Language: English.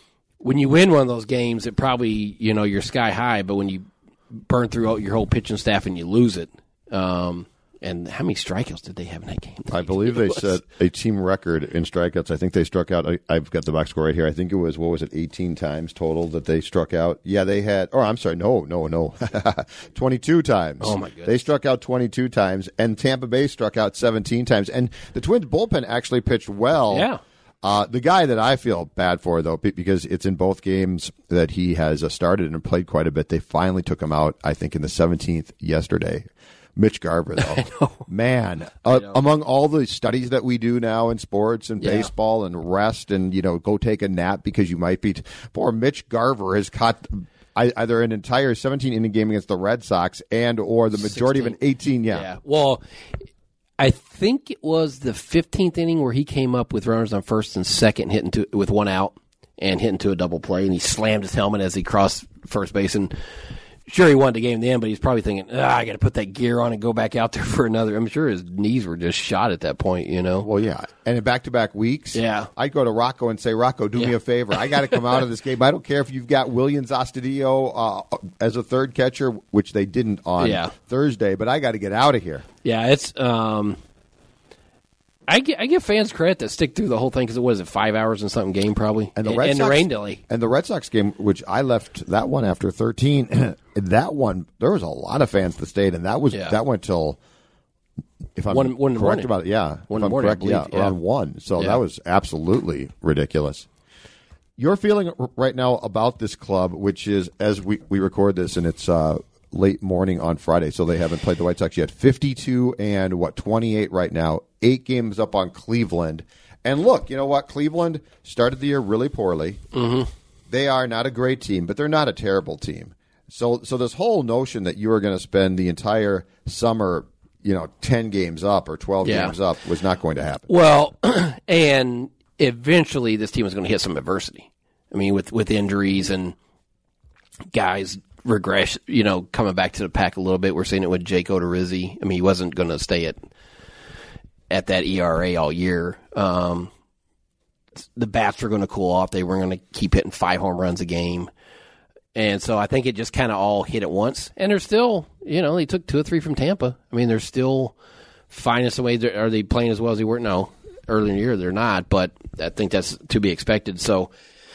when you win one of those games, it probably you know you're sky high, but when you burn through all- your whole pitching staff and you lose it, um, and how many strikeouts did they have in that game? I believe they set a team record in strikeouts. I think they struck out. I, I've got the box score right here. I think it was what was it, eighteen times total that they struck out. Yeah, they had. Or I'm sorry, no, no, no, twenty-two times. Oh my god, they struck out twenty-two times, and Tampa Bay struck out seventeen times. And the Twins bullpen actually pitched well. Yeah. Uh, the guy that I feel bad for, though, be- because it's in both games that he has uh, started and played quite a bit, they finally took him out, I think, in the 17th yesterday. Mitch Garber, though. Man, uh, among all the studies that we do now in sports and Yeah. baseball and rest and, you know, go take a nap because you might be. T- poor Mitch Garver has caught. ei- Either an entire 17 inning game against the Red Sox and or the majority of an 18, yeah. Yeah. Well, I think it was the 15th inning where he came up with runners on first and second, hitting to with one out and hitting to a double play, and he slammed his helmet as he crossed first base. And sure, he won the game in the end, but he's probably thinking, ah, I got to put that gear on and go back out there for another. I'm sure his knees were just shot at that point, you know. Well, yeah, and in back-to-back weeks, Yeah. I'd go to Rocco and say, Rocco, do me a favor. I got to come out of this game. I don't care if you've got Williams Astudillo uh, as a third catcher, which they didn't on Yeah. Thursday, but I got to get out of here. Yeah, it's um, I gi- I give fans credit that stick through the whole thing because it was it five hours and something game probably, And the Red and Sox the rain delay. and the Red Sox game, which I left that one after thirteen. that one, there was a lot of fans that stayed, and that was Yeah. that went till. If I'm One- one in the correct morning. about it, yeah. One in if the I'm morning, I correct, yeah, believe, yeah. around one. So Yeah. that was absolutely ridiculous. Your feeling r- right now about this club, which is as we, we record this, and it's uh, late morning on Friday, so they haven't played the White Sox yet. Fifty-two and what twenty-eight right now, eight games Mm-hmm. up on Cleveland. And look, you know what? Cleveland started the year really poorly They are not a great team, but they're not a terrible team. So, so this whole notion that you were going to spend the entire summer, you know, ten games up or twelve Yeah. games up was not going to happen. Well, and eventually this team is going to hit some adversity. I mean, with with injuries and guys regress, you know, coming back to the pack a little bit. We're seeing it with Jake Odorizzi. I mean, he wasn't going to stay at at that ERA all year. Um, the bats were going to cool off. They were going to keep hitting five home runs a game. And so I think it just kind of all hit at once. And they're still, you know, they took two or three from Tampa. I mean, they're still finding some way. They're- Are they playing as well as they were? No, earlier in the year they're not, but I think that's to be expected. So